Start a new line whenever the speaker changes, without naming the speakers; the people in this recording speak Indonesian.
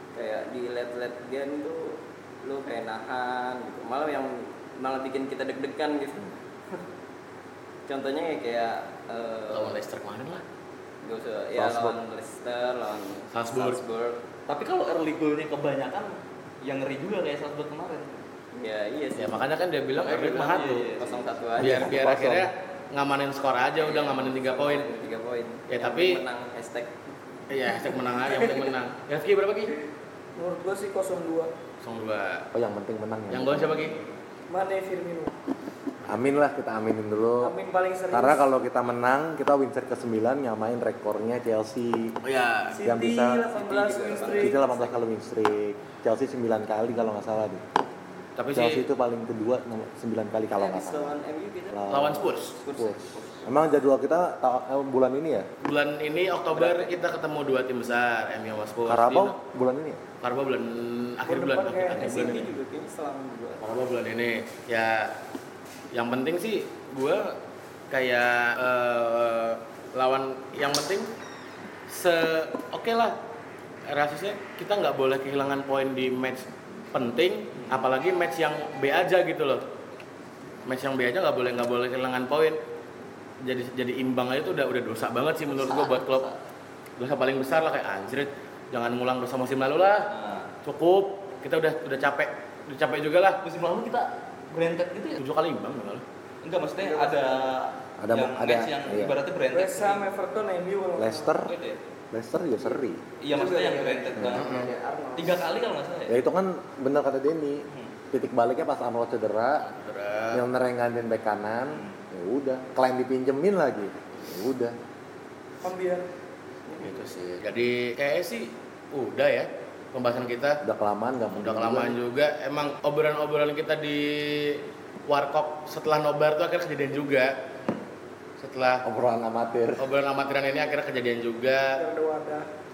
kayak di late late game tuh lu kayak nahan gitu malah yang malah bikin kita deg-degan gitu contohnya ya kayak eh,
lawan Leicester kemarin lah
Gak usah, ya
Salzburg.
lawan Leicester, lawan
Salzburg.
Tapi kalau early goalnya kebanyakan yang ngeri juga kayak saat buat kemarin.
Ya iya sih,
ya makanya kan dia bilang
Makanya
Erik
bilang,
mahal
iya,
tuh
iya.
0-1 aja
biar biar
Kosong.
akhirnya ngamanin skor aja udah ngamanin tiga poin
3 poin
Ya,
Yang
tapi-
penting menang, hashtag
iya hashtag menang aja yang penting menang yang Ki berapa Ki?
Menurut gua sih 02.
02
Oh yang penting menang ya.
yang gol siapa Ki?
Mane Firmino.
Amin lah kita aminin dulu.
Amin paling serius.
Karena kalau kita menang, kita win streak ke-9 nyamain rekornya Chelsea.
oh ya
City
yang bisa- kan.
18 win streak.
Kita 18 kali win streak. Chelsea 9 kali kalau nggak salah deh.
tapi sih
Chelsea itu paling kedua 9 kali kalau nggak
Habis
salah.
lawan MU kita
lawan Spurs
Spurs. Emang jadwal kita ta- eh, bulan ini ya?
bulan ini Oktober kita ketemu dua tim besar MU sama Spurs
Karabau
Di-
bulan ini ya?
Karabau bulan akhir
Bulan
bulan
depan
akhir,
kayak gitu.
akhir bulan
City
ini
juga kayaknya selama dua
Karabau bulan ini ya yang penting sih gue kayak eh, lawan yang penting se oke lah rasisnya kita nggak boleh kehilangan poin di match penting apalagi match yang B aja gitu loh match yang B aja nggak boleh nggak boleh kehilangan poin jadi jadi imbang aja itu udah udah dosa banget sih menurut gue buat klub dosa paling besar lah kayak anjir jangan ngulang dosa musim lalu lah
Nah,
cukup kita udah udah capek udah capek juga lah
musim lalu kita berentet gitu ya?
tujuh kali imbang malah
Enggak maksudnya ada
Ada-
yang
ada-
match yang
iya.
ibaratnya berentet.
West Ham, Everton, MU kalau nggak
Leicester,
salah.
Gitu ya?
Leicester juga seri.
Iya maksudnya yang berentet banget.
Ada Arnold.
Tiga kali kalau nggak salah ya. Hmm.
Ya itu kan benar kata Denny. Titik baliknya pas Arnold cedera, Milner yang gantiin back kanan, ya udah. Klaim dipinjemin lagi, ya udah.
Pambian.
gitu sih jadi kayaknya sih udah ya pembahasan kita
Udah kelamaan nggak
udah kelamaan juga emang obrolan-obrolan kita di warkop setelah nobar tuh akhirnya kejadian juga setelah
obrolan amatir
obrolan amatiran ini akhirnya kejadian juga
Biar ada wadah.